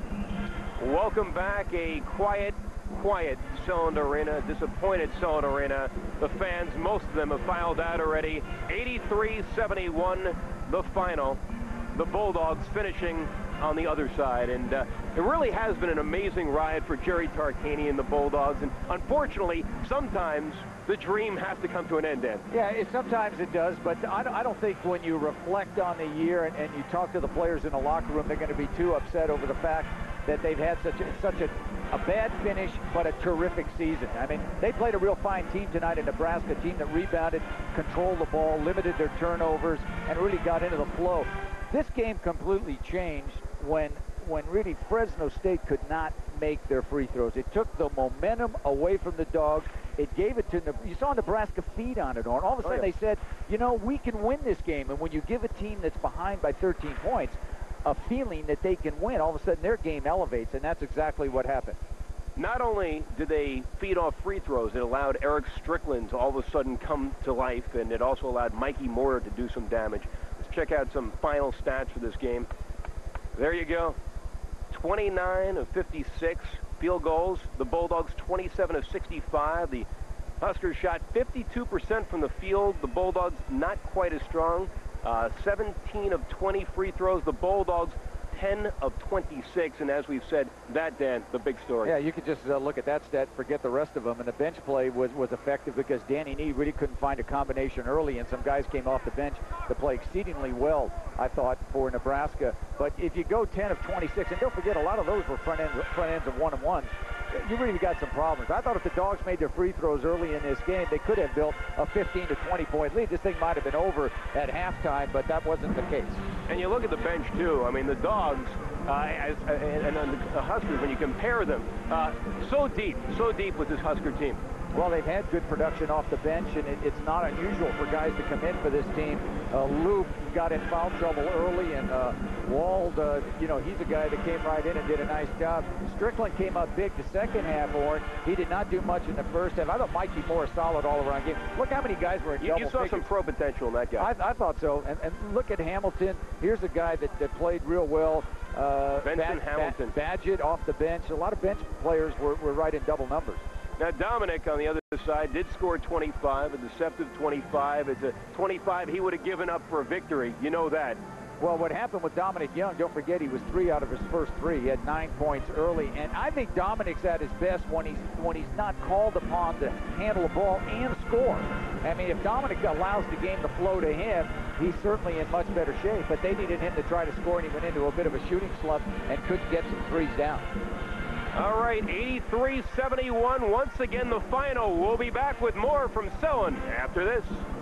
Welcome back. A quiet, quiet Selland Arena, disappointed Selland Arena. The fans, most of them have filed out already. 83-71, the final. The Bulldogs finishing on the other side. And uh, it really has been an amazing ride for Jerry Tarkanian and the Bulldogs. And unfortunately, sometimes the dream has to come to an end, Dan. Yeah, it, sometimes it does, but I, I, don't think when you reflect on the year and, and you talk to the players in the locker room, they're going to be too upset over the fact that they've had such a, such a, a bad finish, but a terrific season. I mean, they played a real fine team tonight in Nebraska, a team that rebounded, controlled the ball, limited their turnovers, and really got into the flow. This game completely changed when when really Fresno State could not make their free throws. It took the momentum away from the Dogs. It gave it to you saw Nebraska feed on it, on. All of a oh, sudden oh, yeah. they said, you know, we can win this game. And when you give a team that's behind by 13 points a feeling that they can win, all of a sudden their game elevates, and that's exactly what happened. Not only did they feed off free throws, it allowed Erick Strickland to all of a sudden come to life, and it also allowed Mikki Moore to do some damage. Let's check out some final stats for this game. There you go. 29 of 56 field goals. The Bulldogs 27 of 65. The Huskers shot 52% from the field. The Bulldogs not quite as strong. Uh, 17 of 20 free throws. The Bulldogs 10 of 26, and as we've said, that, Dan, the big story. Yeah, you could just uh, look at that stat, forget the rest of them, and the bench play was, was effective because Danny Nee really couldn't find a combination early, and some guys came off the bench to play exceedingly well, I thought, for Nebraska. But if you go 10 of 26, and don't forget, a lot of those were front ends, front ends of one and one you really got some problems. I thought if the Dogs made their free throws early in this game, they could have built a 15 to 20 point lead. This thing might have been over at halftime, but that wasn't the case. And you look at the bench too. I mean, the Dogs uh, as, uh, and, and the Huskers, when you compare them, uh, so deep, so deep with this Husker team. Well, they've had good production off the bench, and it, it's not unusual for guys to come in for this team. Uh, Loop got in foul trouble early, and uh, Wald, uh, you know, he's a guy that came right in and did a nice job. Strickland came up big the second half, Orrin. He did not do much in the first half. I thought Mikki Moore solid all-around game. Look how many guys were in you, double You saw figures. some pro potential in that guy. I, I thought so. And, and, look at Hamilton. Here's a guy that, that played real well. Uh, Benson Bad, Hamilton. Badgett off the bench. A lot of bench players were, were right in double numbers. Now, Dominick, on the other side, did score 25, a deceptive 25. It's a 25 he would have given up for a victory. You know that. Well, what happened with Dominick Young, don't forget he was three out of his first three. He had nine points early. And I think Dominick's at his best when he's when he's not called upon to handle the ball and score. I mean, if Dominick allows the game to flow to him, he's certainly in much better shape. But they needed him to try to score, and he went into a bit of a shooting slump and couldn't get some threes down. All right, 83-71. Once again, the final. We'll be back with more from Selland after this.